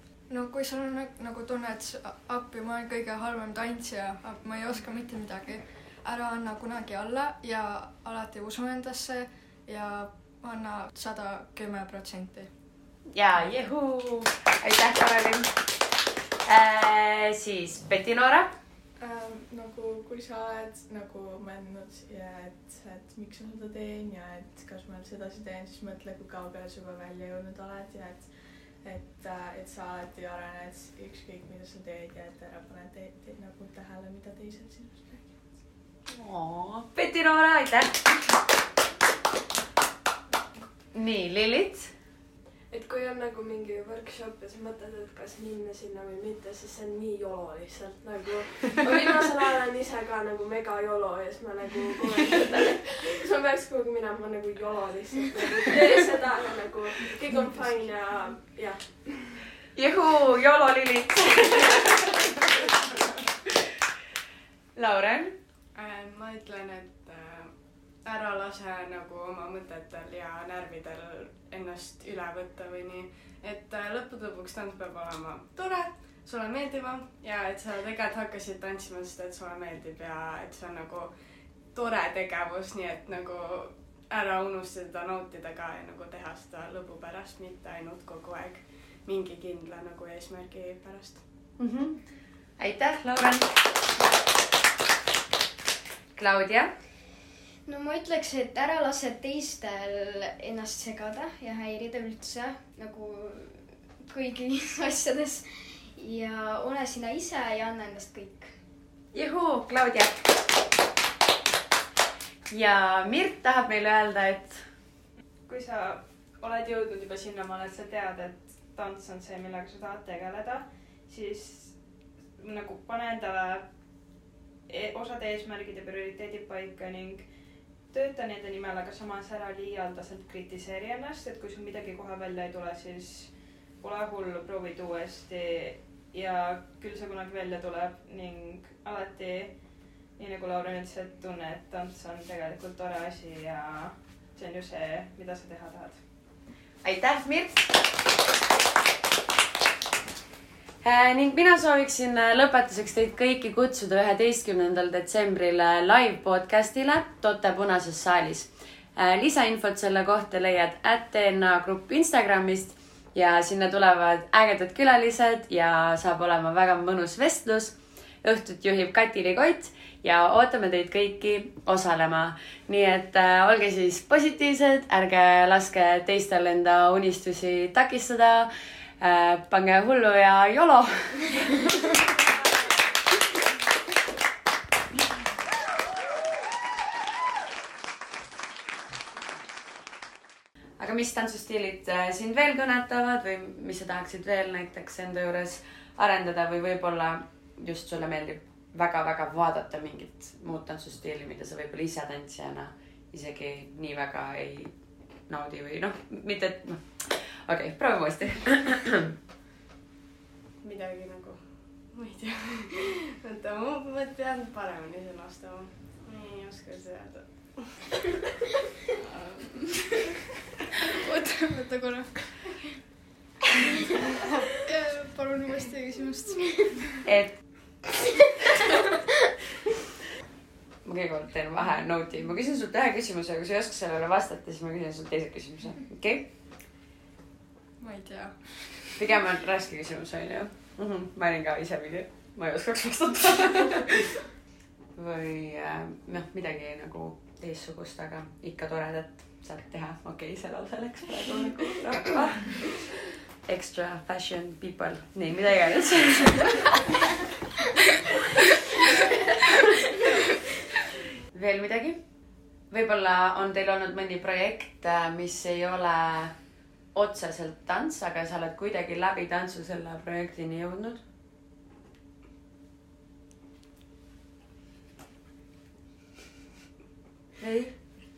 no kui sul on nagu tunne, et appi, ma olen kõige halvem tantsija, ma ei oska mitte midagi, ära anna kunagi alla ja alati usu endasse ja anna sada kümme protsenti. ja jehuu, aitäh, Karolin äh,. siis Betty-Noora. äh,. nagu kui sa oled nagu mõelnud ja et, et miks ma seda teen ja et kas ma üldse edasi teen, siis mõtle, kui kaugele sa juba välja jõudnud oled ja et, et, et sa alati arened ükskõik, mida sa teed ja et ära pane te, te, nagu tähele, mida teised sinust räägivad. Betty-Noora, aitäh. nii, Lillit. Et kui on nagu mingi workshop ja sa mõtled, et kas minna sinna või mitte, siis see on nii jolo lihtsalt nagu. ma viimasel ajal olen ise ka nagu mega jolo ja siis ma nagu kogu aeg mõtlen, et kas ma peaks kuhugi minema, ma nagu jolo lihtsalt nagu tee seda ja nagu kõik on fine ja jah. juhuu, YOLO Lillit. Lauren. Äh, ma ütlen, et äh, ära lase nagu oma mõtetel ja närvidel ennast üle võtta või nii. et äh, lõppude lõpuks tants peab olema tore, sulle meeldivam ja et sa tegelikult hakkasid tantsima, sest et sulle meeldib ja et see on nagu tore tegevus, nii et nagu ära unusta seda nautida ka ja nagu teha seda lõbu pärast, mitte ainult kogu aeg mingi kindla nagu eesmärgi pärast. aitäh, Lauren. Claudia. No ma ütleks, et ära lase teistel ennast segada ja häirida üldse nagu kõigis asjades. ja ole sina ise ja anna endast kõik. juhuu, Claudia. ja Mirt tahab meile öelda, et kui sa oled jõudnud juba sinnamaale, et sa tead, et tants on see, millega sa tahad tegeleda, siis nagu pane endale e osad eesmärgid ja prioriteedid paika ning tööta nende nimel, aga samas ära liialdaselt kritiseeri ennast, et kui sul midagi kohe välja ei tule, siis pole hullu, proovid uuesti ja küll see kunagi välja tuleb ning alati, nii nagu Lauren ütles, et tunne, et tants on tegelikult tore asi ja see on ju see, mida sa teha tahad. aitäh, Mirt. Ning mina sooviksin äh, lõpetuseks teid kõiki kutsuda üheteistkümnendal detsembril äh, live podcast'ile Tote punases saalis. lisainfot selle kohta leiad at DNA Grupp Instagramist ja sinna tulevad ägedad külalised ja saab olema väga mõnus vestlus. õhtut juhib Kati-Li Kott ja ootame teid kõiki osalema. nii et äh, olge siis positiivsed, ärge laske teistel enda unistusi takistada äh,. Pange hullu ja YOLO. aga mis tantsustiilid äh, sind veel kõnetavad või mis sa tahaksid veel näiteks enda juures arendada või võib-olla just sulle meeldib väga-väga vaadata mingit muud tantsustiili, mida sa võib-olla ise tantsijana isegi nii väga ei naudi või noh, mitte et noh, okei okay,, proovime uuesti. midagi nagu, ma ei tea. oota, ma, ma pean paremini sõnastama. ma ei oska seda öelda. oota, oota korra. palun uuesti küsimust. et. ma kõigepealt teen vahe note'i, ma küsin sult ühe küsimuse, kui sa ei oska sellele vastata, siis ma küsin sult teise küsimuse, okei okay?? Ma ei tea. pigem on raske küsimus on ju mm. -hmm. ma olin ka ise mingi, ma ei oskaks vastata. või äh, noh, midagi nagu teistsugust, aga ikka toredat saad teha, okei okay,, see läks praegu nagu rahva. Extra fashion people, nii, mida iganes. veel midagi? võib-olla on teil olnud mõni projekt, mis ei ole otseselt tants, aga sa oled kuidagi läbi tantsu selle projektini jõudnud? ei?